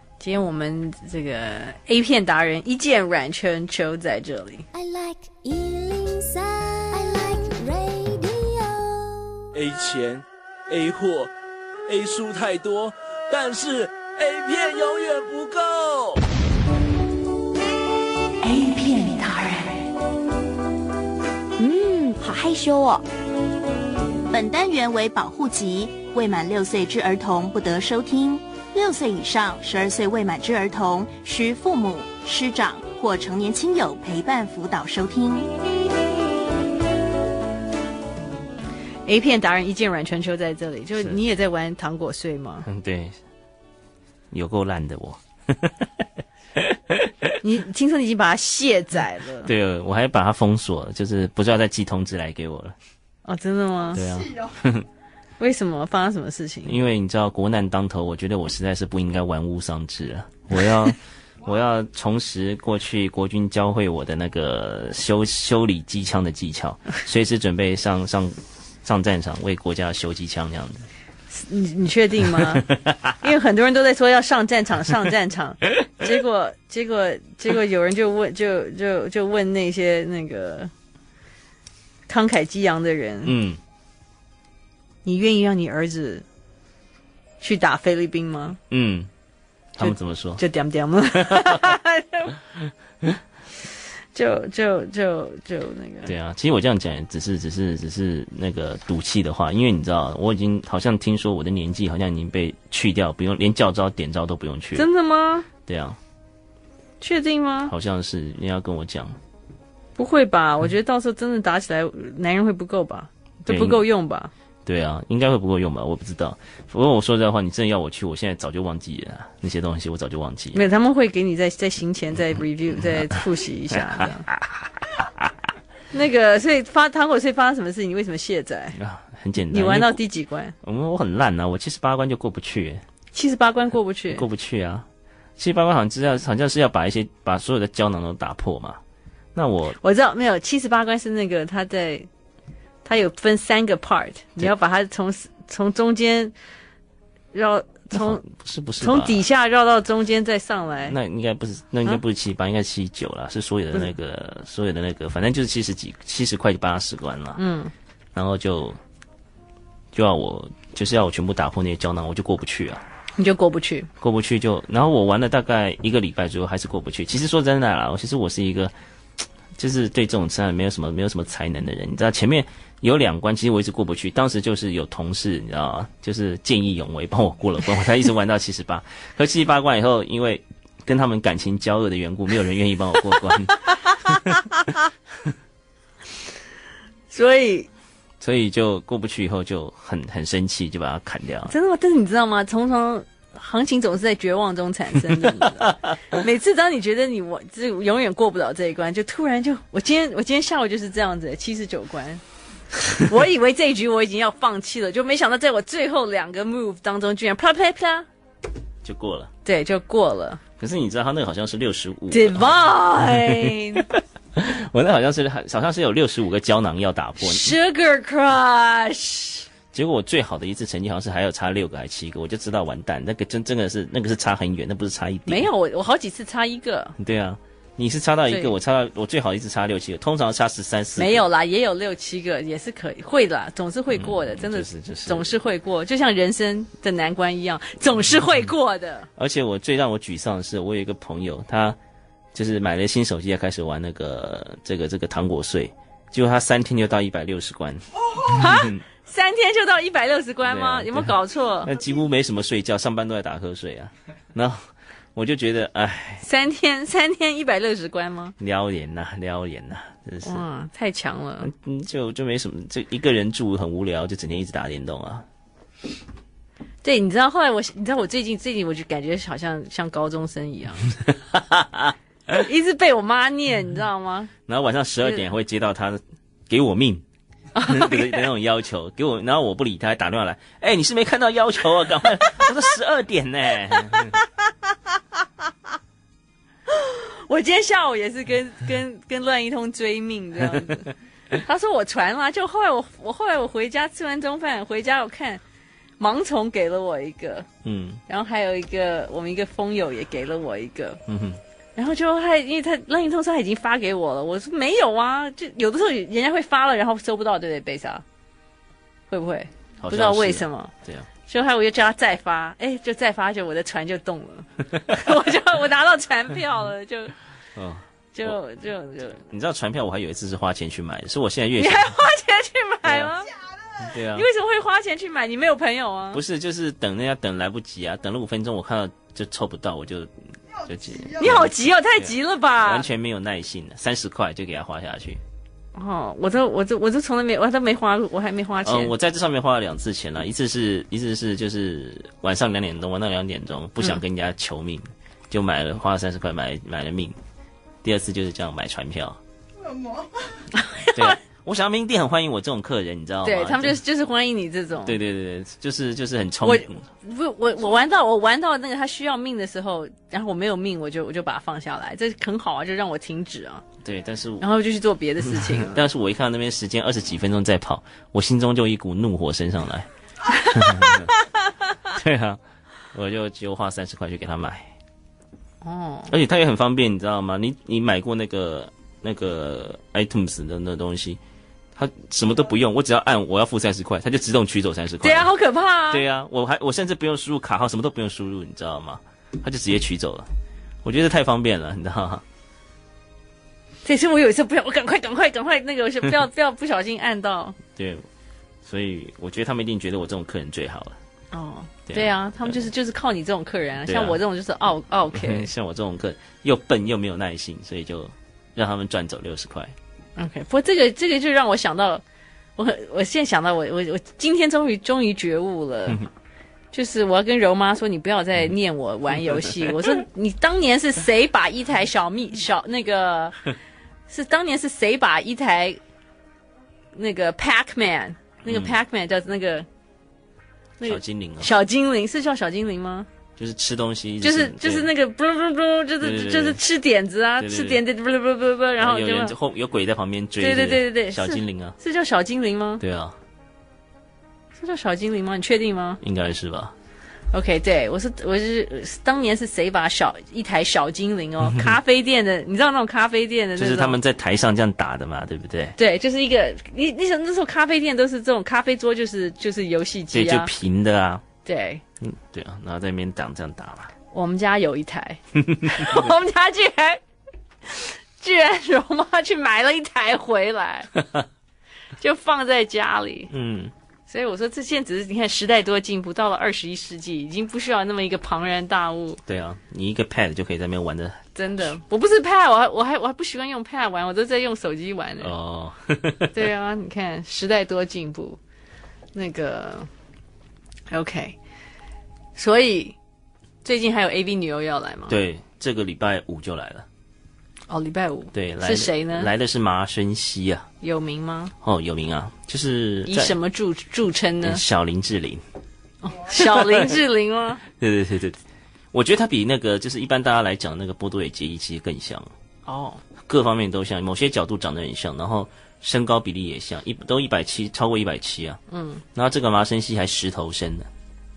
今天我们这个 A 片达人一键软圈就在这里。 I like Ealing Sound. I like radio. A 钱、A 货、A 书太多，但是 A 片永远不够。 A 片达人。嗯，好害羞哦。本单元为保护级，未满六岁之儿童不得收听。六岁以上、十二岁未满之儿童，需父母、师长或成年亲友陪伴辅导收听。 A 片达人一键软全球在这里，就是你也在玩糖果碎吗？嗯，对，有够烂的我。你听说你已经把它卸载了？对，我还把它封锁了，就是不知道再寄通知来给我了。哦，真的吗？对啊，为什么发生什么事情？因为你知道国难当头，我觉得我实在是不应该玩物丧志啊！我要我要重拾过去国军教会我的那个修修理机枪的技巧，随时准备上上上战场为国家修机枪这样子。你你确定吗？ 因为很多人都在说要上战场，上战场，结果结果结果有人就问，就就就问那些那个慷慨激昂的人，嗯，你愿意让你儿子去打菲律宾吗？嗯，他们怎么说？就点点了， 就就就就那个，对啊，其实我这样讲也只是只是只是那个赌气的话，因为你知道，我已经好像听说我的年纪好像已经被去掉，不用连教招点招都不用去了。真的吗？对啊，确定吗？好像是人家要跟我讲，不会吧？我觉得到时候真的打起来，男人会不够吧？都对不够用吧？对啊，应该会不够用吧？我不知道。不过我说实在话，你真的要我去，我现在早就忘记了啊那些东西，我早就忘记了。没有，他们会给你在在行前再 review 再复习一 下。这样那个，所以发糖果碎发生什么事情？你为什么卸载？啊，很简单。你玩因为到第几关？我们我很烂啊，我七十八关就过不去，七十八关过不去过，不去啊。七十八关好像知道，好像是要把一些把所有的胶囊都打破嘛。那我我知道没有。七十八关是那个他在，他有分三个 part，你要把它从从中间绕从不是不是吧从底下绕到中间再上来。那应该不是，那应该不是七啊八、应该七九啦，是所有的那个，所有的那个，反正就是七十几、七十块八十关啦。嗯，然后就就要我，就是要我全部打破那些胶囊，我就过不去啊，你就过不去。过不去就，然后我玩了大概一个礼拜左右，还是过不去。其实说真的啦，我其实我是一个，就是对这种事没有什么没有什么才能的人，你知道前面。有两关，其实我一直过不去。当时就是有同事，你知道吗？就是见义勇为帮我过了关，我才一直玩到七十八。 可七十八关以后，因为跟他们感情交恶的缘故，没有人愿意帮我过关，所以所以就过不去。以后就很很生气，就把它砍掉。真的吗？但是你知道吗？常常行情总是在绝望中产生的你知道 吗。每次当你觉得你我这永远过不了这一关，就突然就我今天我今天下午就是这样子，七十九关。 我以为这一局我已经要放弃了，就没想到在我最后两个 move 当中，居然啪啪啪，就过了。对，就过了。可是你知道他那个好像是六十五， Divine 我那好像是好像是有六十五个胶囊要打破， Sugar Crush，结果我最好的一次成绩好像是还有差六个还七个，我就知道完蛋，那个真真的是那个是差很远，那不是差一点。没有我我好几次差一个，对啊，你是差到一对个，我差到我最好一直差六七个，通常差十三四。没有啦，也有六七个，也是可以会的啦，总是会过的，真的嗯就是就是总是会过，就像人生的难关一样，总是会过的。而且我最让我沮丧的是，我有一个朋友，他就是买了新手机，要开始玩那个这个这个糖果碎，结果他三天就到一百六 十关，三天就到一百六十关吗？对啊有没有搞错？那几乎没什么睡觉，上班都在打瞌睡啊。然后我就觉得，哎，三天 三天一百六十关吗？撩人呐、撩人呐、真是。哇，太强了！嗯，就就没什么，就一个人住很无聊，就整天一直打电动啊。对，你知道后来我，你知道我最近最近我就感觉好像像高中生一 样，一直被我妈念，你知道吗？然后晚上十二点会接到他给 我命哦的的那种要求，给我，然后我不理他，还打电话来，哎、你是没看到要求啊？赶快，我说十二点呢、我今天下午也是跟跟跟乱一通追命这样 子。他说我传了，就后来我我后来我回家吃完中饭回家我看，盲从给了我一个，嗯然后还有一个我们一个风友也给了我一个，嗯哼，然后就还因为他乱一通说他已经发给我了，我说没有啊，就有的时候人家会发了然后收不到，对不对？贝莎，会不会好像不知道是为什。么？对啊，就害我就叫他再发，哎，就再发，就我的船就动了， 我就我拿到船票了，就 哦，啊就就就，你知道船票我还有一次是花钱去买的，是我现在越你想还，花钱去买吗？对啊你，为什么会花钱去买？你没有朋友啊？不是就是等那要等来不及啊，等了五分钟我看到就抽不到，我就好就急急哦你好急哦，太急了吧？完全没有耐性了，三十块就给他花下去。哦，我都我都我都从来没我都没花过，我还没花钱。嗯，我在这上面花了两次钱了，一次是一次是就是晚上两点钟玩到两点钟，不嗯想跟人家求命，就买了花了三十块买买了命。第二次就是这样买船票，为什么？对，啊 我想要明店很欢迎我这种客人，你知道吗？对他们就是就是欢迎你这种。对对对对，就是就是很冲我不，我我玩到我玩到那个他需要命的时候，然后我没有命，我就我就把它放下来，这很好啊，就让我停止啊，对，但是我然后就去做别的事情 了。但是我一看到那边时间二十几分钟在跑，我心中就一股怒火升上来。 对啊，我就只有花三十块去给他买，哦，而且它也很方便，你知道吗？你你买过那个那个 iTunes 的那东西，它什么都不用，我只要按我要付三十块，它就自动取走三十块。对啊，好可怕啊！对啊，我还我甚至不用输入卡号，什么都不用输入，你知道吗？它就直接取走了，我觉得太方便了，你知道吗？ 这次我有一次不要，我赶快赶快赶快那个，我是不要不要不小心按到。对，所以我觉得他们一定觉得我这种客人最好了。哦，对啊对啊，他们就是就是靠你这种客人啊，对啊像我这种就是哦傲傲 K。像我这种个又笨又没有耐心，所以就让他们赚走六十块。 OK，不过这个这个就让我想到，我很我现在想到我我我今天终于终于觉悟 了，就是我要跟柔妈说，你不要再念我玩游 戏。我说你当年是谁把一台小蜜小那个是当年是谁把一台那个 Pac-Man 那个嗯 Pac-Man 叫那个那个小精灵哦，小精灵是叫小精灵吗？就是吃东西，就是就是那个不不不，就对对是对就是吃点子啊，对对对吃点子不不不不不，然后有就人后有鬼在旁边追，对对是不是对对对小是精灵啊，是叫小精灵 吗？对啊，是叫小精灵吗？你确定吗应该是吧？ ？OK，对我是我是当年是谁把小一台小精灵哦，咖啡店的，你知道那种咖啡店的那嗯就种，是他们在台上这样打的嘛，对不对？对，就是一个你你想那时候咖啡店都是这种咖啡桌，就是就是游戏所以机就啊，平的啊，对。嗯，对啊，然后在那边挡这样打嘛，我们家有一 台，我们家居然居然柔妈去买了一台回来，就放在家里。嗯，所以我说，这现在只是你看时代多进步，到了二十一世纪，已经不需要那么一个庞然大物。对啊，你一个 pad 就可以在那边玩的真的，我不是 Pad，我还我还我还不习惯用 Pad 玩，我都在用手机玩呢。哦，对啊，你看时代多进步，那个 OK，所以最近还有 AV 女优要来吗？，对，这个礼拜五就来了，哦，礼拜五对，来是谁呢来的是麻生希啊，有名吗？哦，有名啊，就是以在嗯什么著著称呢？小林志玲。 小林志玲 吗？对对对对对，我觉得他比那个就是一般大家来讲那个波多野结衣其实更像，哦，各方面都像，某些角度长得很像，然后身高比例也像，一都一百七，超过一百七啊。嗯，然后这个麻生希还十头身呢，